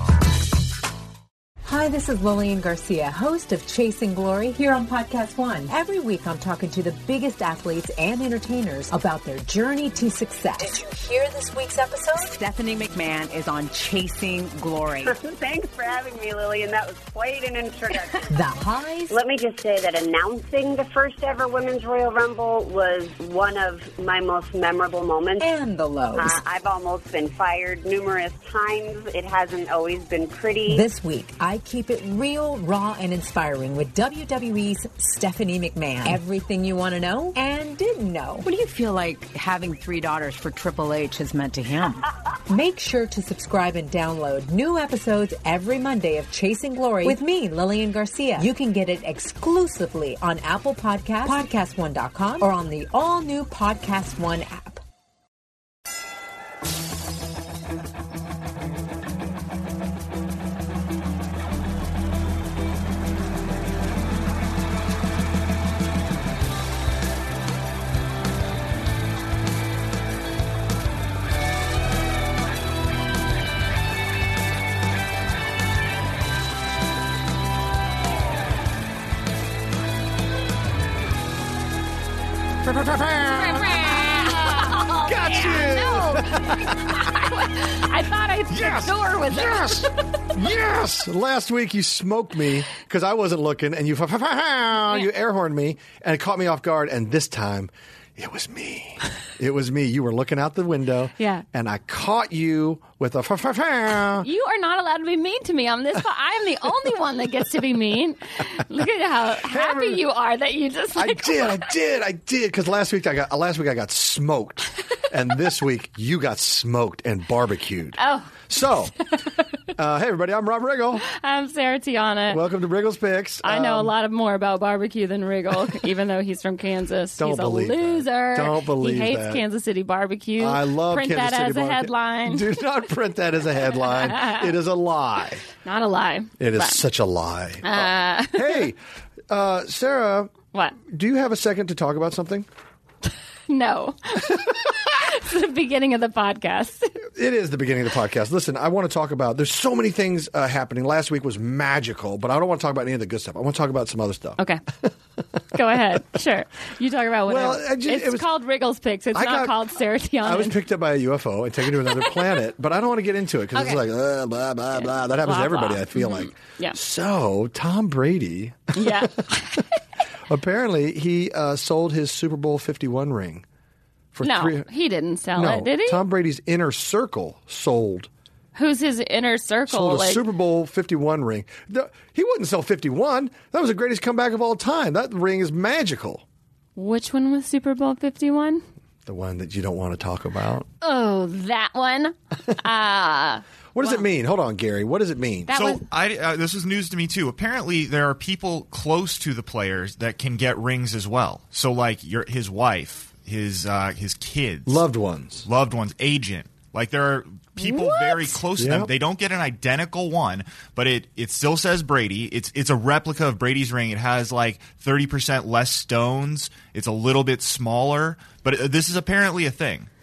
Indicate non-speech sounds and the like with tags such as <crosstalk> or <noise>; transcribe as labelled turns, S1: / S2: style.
S1: Hi, this is Lillian Garcia, host of Chasing Glory here on Podcast One. Every week I'm talking to the biggest athletes and entertainers about their journey to success. Did you hear this week's episode?
S2: Stephanie McMahon is on Chasing Glory.
S3: <laughs> Thanks for having me, Lillian. That was quite an introduction.
S1: <laughs> The highs
S3: <laughs> Let me just say that announcing the first ever Women's Royal Rumble was one of my most memorable moments.
S1: and the lows.
S3: Uh, I've almost been fired numerous times. It hasn't always been pretty.
S1: This week, I keep it real, raw, and inspiring with WWE's Stephanie McMahon. Everything you want to know and didn't know.
S2: What do you feel like having three daughters for Triple H has meant to him?
S1: <laughs> Make sure to subscribe and download new episodes every Monday of Chasing Glory with me, Lillian Garcia. You can get it exclusively on Apple Podcasts, PodcastOne.com, or on the all new Podcast One app.
S4: Got
S5: <laughs> I thought I
S6: Yes.
S5: the door was
S6: yes. yes. Last week you smoked me because I wasn't looking, and you you air horned me, and it caught me off guard. And this time, it was
S5: <laughs>
S6: me. It was me. You were looking out the window,
S5: Yeah.
S6: and I caught you with
S5: <laughs>
S6: a.
S5: You are not allowed to be mean to me on this. po- I am the only one that gets to be mean. Look at how happy
S6: everybody.
S5: you are that you just
S6: I
S5: like
S6: did, I did, I did. Because last week I got last week I got
S5: <laughs>
S6: smoked, and this week you got smoked and barbecued.
S5: Oh.
S6: so uh, hey everybody, I'm Rob Riggle.
S5: <laughs> I'm Sarah Tiana.
S6: Welcome to Riggle's Picks.
S5: I know a
S6: Um,
S5: lot of more about barbecue than Wriggle, <laughs> even though he's from Kansas.
S6: Don't
S5: he's a
S6: believe that.
S5: loser.
S6: Don't believe
S5: He hates
S6: that.
S5: Kansas City barbecue.
S6: Uh, I love
S5: Print
S6: Kansas
S5: that
S6: City
S5: as a
S6: barbecue.
S5: headline.
S6: Do not print that as a
S5: <laughs>
S6: headline. it is a lie.
S5: Not a lie.
S6: It is
S5: But-
S6: such a lie. Oh.
S5: Uh,
S6: hey, uh, Sarah,
S5: what?
S6: do you have a second to talk about something?
S5: No. <laughs> it's the beginning of the podcast.
S6: It is the beginning of the podcast. Listen, I want to talk about. There's so many things uh, happening. Last week was magical, but I don't want to talk about any of the good stuff. I want to talk about some other stuff.
S5: Okay. Go ahead. Sure. You talk about whatever.
S6: Well, I just-
S5: it's
S6: it was-
S5: called Wriggles Picks. It's
S6: I
S5: not
S6: got-
S5: called Seratiana.
S6: I was picked up by a UFO and taken to
S5: <laughs>
S6: another planet, but I don't want to get into it because it's like uh, blah blah blah. That happens
S5: Blah,
S6: to everybody.
S5: blah. Mm-hmm.
S6: I feel like.
S5: Yeah.
S6: So Tom Brady, <laughs>
S5: yeah.
S6: apparently, he uh, sold his Super Bowl 51 ring for
S5: No,
S6: three.
S5: he didn't sell
S6: no,
S5: it, did he?
S6: Tom Brady's inner circle sold
S5: Who's his inner circle?
S6: sold a
S5: like,
S6: Super Bowl 51 ring. The- he wouldn't sell 51. That was the greatest comeback of all time. That ring is magical.
S5: which one was Super Bowl 51?
S6: The one that you don't want to talk about.
S5: Oh, that one.
S6: What does it mean? Hold on, Gary. What does it mean?
S5: That
S7: so
S5: was
S7: I, uh, this is news to me too. Apparently, there are people close to the players that can get rings as well. So, like your his wife, his uh, his kids,
S6: Loved ones.
S7: loved ones, agent. Like there are people
S5: What?
S7: very close to them.
S6: Yep.
S7: They don't get an identical one, but it it still says Brady. It's it's a replica of Brady's ring. It has like thirty percent less stones. It's a little bit smaller, but uh, this is apparently a thing.